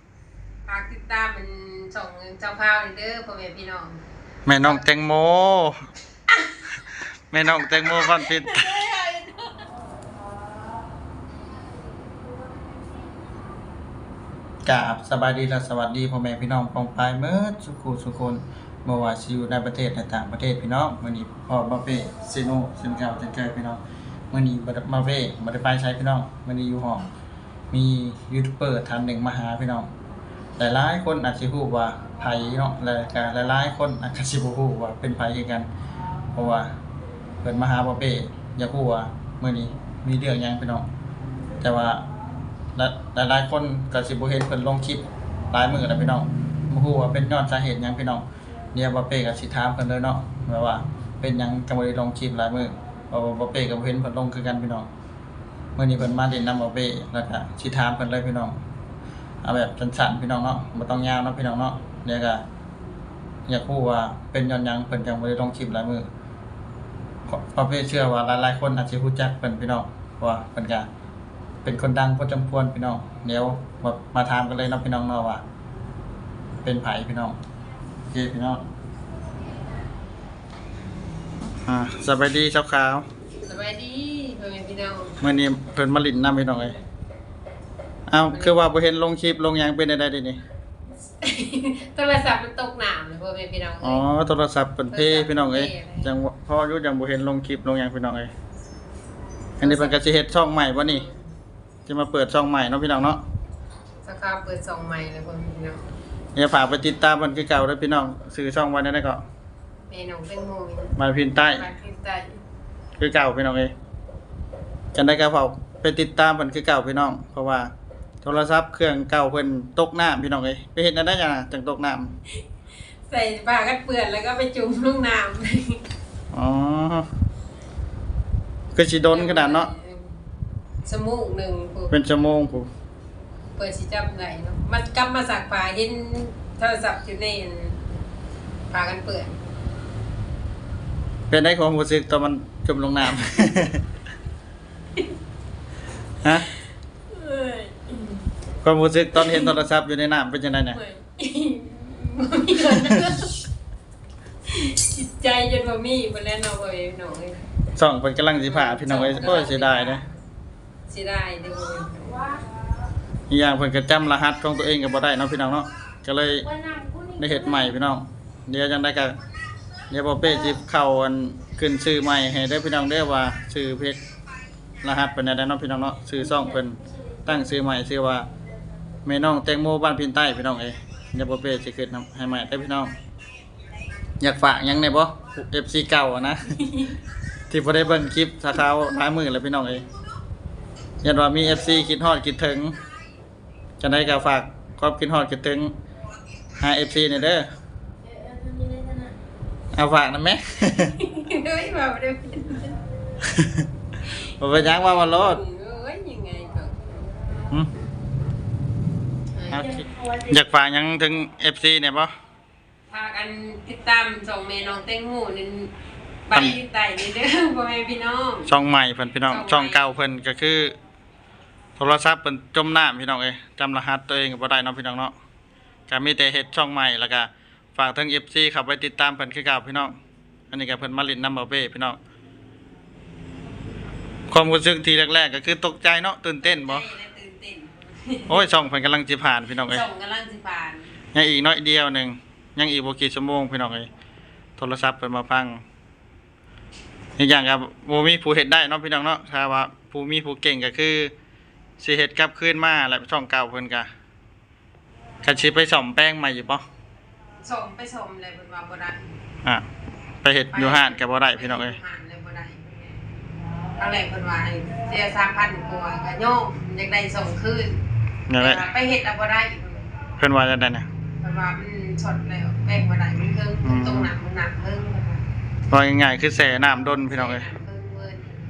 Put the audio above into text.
ฝากติดตามเป็นส่งเจ้าพาวนี่เด้อพ่อแม่พี่น้องแม่น้องแตงโมแม่น้องแตงโมบ้านพิษกราบสบายดีและสวัสดีพ่อแม่พี่น้องปองปายเมื่อสุขุสุคนเมื่อว่าสิอยู่ในประเทศและต่างประเทศพี่น้องมื้อนี้พ่อบ่าเป้ซิโนซินเก่าจังเจอพี่น้องมื้อนี้บ่ได้มาเป้บ่ได้ไปใช้พี่น้องมื้อนี้อยู่ห้อง มียูทูบเบอร์ท่านหนึ่งมาหาพี่น้อง หลายๆคนอาจสิฮู้ว่าไผเนาะแล้วก็หลายๆคนอาจจะสิบ่ฮู้ว่าเป็นไผคือกัน เพราะว่าเพิ่นมาหาบ่เป้อยากฮู้ว่าเมื้อนี้มีเรื่องยังพี่น้อง แต่ว่าหลายหลายๆคนก็สิบ่เห็นเพิ่นลงคลิปหลายมือแล้วพี่น้องบ่ฮู้ว่าเป็นยอนสาเหตุหยังพี่น้องเดี๋ยวบ่เป้ก็สิถามเพิ่นเลยเนาะว่าว่าเป็นหยังจังบ่ได้ลงคลิปหลายมือบ่บ่เป้ก็บ่เห็นเพิ่นลงคือกันพี่น้อง มื้อนี้เพิ่นมาเล่นนำบ่เป้แล้วก็สิถามเพิ่นเลยพี่น้อง เอาแบบสั้นๆพี่น้องเนาะบ่ต้องยาวเนาะพี่น้องเนาะเดี๋ยวก็อยากรู้ว่าเป็นย้อนหยังเพิ่นจังบ่ได้ลงคลิปหลายมื้อเพราะเพราะเป้เชื่อว่าหลายๆคนอาจสิรู้จักเพิ่นพี่น้องเพราะว่าเพิ่นก็เป็นคนดังพอจำควรพี่น้องเดี๋ยวมามาถามกันเลยเนาะพี่น้องเนาะว่า เป็นไผพี่น้องโอเคพี่น้องอ่าสบายดีเช้าขาวสวัสดีพ่ อแม่พี่น้องมื้อนี้เพิ่นมาลิ้นนำพี่น้องเอ้ยเอ้าคือว่าบ่เห็นลงคลิปลงหยังเป็นได้ๆนี่โทรศัพท์มันตกน้ำเลยพ่อแม่พี่น้องอ๋อโทรศัพท์เปิดเพย์พี่น้องเอ้ยจังว่าพ่ออยู่จังบ่เห็นลงคลิปลงหยังพี่น้องเอ้ยอันนี้เพิ่นก็สิเฮ็ดช่องใหม่บ่นี่จะมาเปิดช่องใหม่เนาะพี่น้องเนาะสกาวเปิดสองใหม่เลยพ่อแม่พี่น้องอย่าฝากไปติดตามเพิ่นคือเก่าเด้อพี่น้องซื้อช่องไว้ได้ก็แม่น้องแตงโมนี่มาพินใต้บ้านขึ้นใต้คือเก่าพี่น้องเอ้ย จังได้ก็ฝากไปติดตามเพิ่นคือเก่าพี่น้อง เพราะว่าโทรศัพท์เครื่องเก่าเพิ่นตกน้ำพี่น้องเอ้ยไปเฮ็ดอันนั้นจังน่ะจังตกน้ำใส่ผ้ากันเปื้อนแล้วก็ไปจุ่มลงน้ำอ๋อคือสิโดนขนาดเนาะสมูกหนึ่งปุ๊บเป็นชั่วโมงพุเปิดสิจับไหนเนาะมันกลับมาสักผ้าเห็นโทรศัพท์อยู่ในผ้ากันเปื้อนเป็นได้ความรู้สึกตอนมันจมลงน้ำ ฮะเอ้ยความรู้สึกตอนเห็นโทรศัพท์อยู่ในน้ำเป็นยังไงเนี่ยเอ้ยบ่มีเงินจิตใจจนบ่มีบ่แล้วเนาะบ่เองน้องเอ้ยส่องเป็นกำลังสิผ่าพี่น้องเอ้ยโอ้ยเสียดายนะสิได้เด้อบ่เอ้ยอีกอย่างเพิ่นก็จำรหัสของตัวเองก็บ่ได้เนาะพี่น้องเนาะก็เลยได้เฮ็ดใหม่พี่น้องเดี๋ยวจังได้ก็เดี๋ยวบ่เป้สิเข้าอันขึ้นชื่อใหม่ให้ได้อพี่น้องเด้อว่าชื่อเพจร รหัสเป็นอะไรเนาะพี่น้องเนาะชื่อช่องเพิ่นตั้งชื่อใหม่ชื่อว่าแม่น้องแตงโมบ้านพินใต้พี่น้องเอ้ยเดี๋ยวบ่เป้สิขึ้นให้ใหม่ได้พี่น้อง อยากฝากยังได้บ่ FC เก่าอะนะ ที่บ่ได้เบิ่งคลิปสาขาวหลายมือแล้วพี่น้องเอ้ยยันว่ามี FC คิดฮอดคิดถึงจังได๋ก็ฝากความคิดฮอดคิดถึงหา FC นี่เด้อเอาฝากนำแมเฮ้ยว่บ่ได้เป็น บ่เป็นหยังว่ามาโลดเอ้ยยังไงก็หึเอาคิดอยากฝากหยังถึง FC เนี่ยบ่ พากันติดตามส่งแม่น้องแตงโมนี่บ้านที่ใต้นี่เด้อพ่อแม่พี่น้อง ช่องใหม่เพิ่นพี่น้องช่ช่อองงใหม่ เก่าเพิ่นก็คือ โทรศัพท์เพิ่นจมน้ำพี่น้องเอ้ยจำรหัสตัวเองก็บ่ได้เนาะพี่น้องเนาะก็มีแต่เฮ็ดช่องใหม่แล้วก็ฝากทั้ง FC เข้าไปติดตามเพิ่นคือเก่าพี่น้อง อันนี้ก็เพิ่นมาเล่นนำบ่เป้พี่น้อง ความรู้สึกทีแรกๆก็คือตกใจเนาะตื่นเต้นบ่ใจและตื่นเต้นโอ้ยช่องเพิ่นกำลังสิผ่านพี่น้องเอ้ยส่งกำลังสิผ่านยังอีกน้อยเดียวหนึงยังอีกบ่กี่ชั่วโมงพี่น้องเอ้ยโทรศัพท์เพิ่นมาพังอีกอย่างก็บ่มีผู้เฮ็ดได้เนาะพี่น้องเนาะถ้าว่าผู้มีผู้เก่งก็คือสิเฮ็ดกลับคืนมาแล้วช่องเก่าเพิ่นก็คันสิไปซ่อมแป้งใหม่อยู่บ่ส่งไปส่งเลยเพิ่นว่าบ่ได้อะไปเฮ็ดอยู่ห้านก็บ่ได้พี่น้องเอ้ยห้านเลย บ่ได้ครั้งแรกเพิ่นว่าให้เสีย3,000กว่าก็โยมอยากได้ส่งคืนนั่นแหละไปเฮ็ดแล้วบ่ได้เพิ่นว่าจังได๋น่ะเพิ่นว่ามันช็อตแล้วแป้งบ่ได้มันเพิ่งอืมตรงหนักมันหนักเพิ่งเพิ่นว่าว่าง่ายๆคือแส่น้ำดนพี่น้องเอ้ยเพิ่งเวิร์น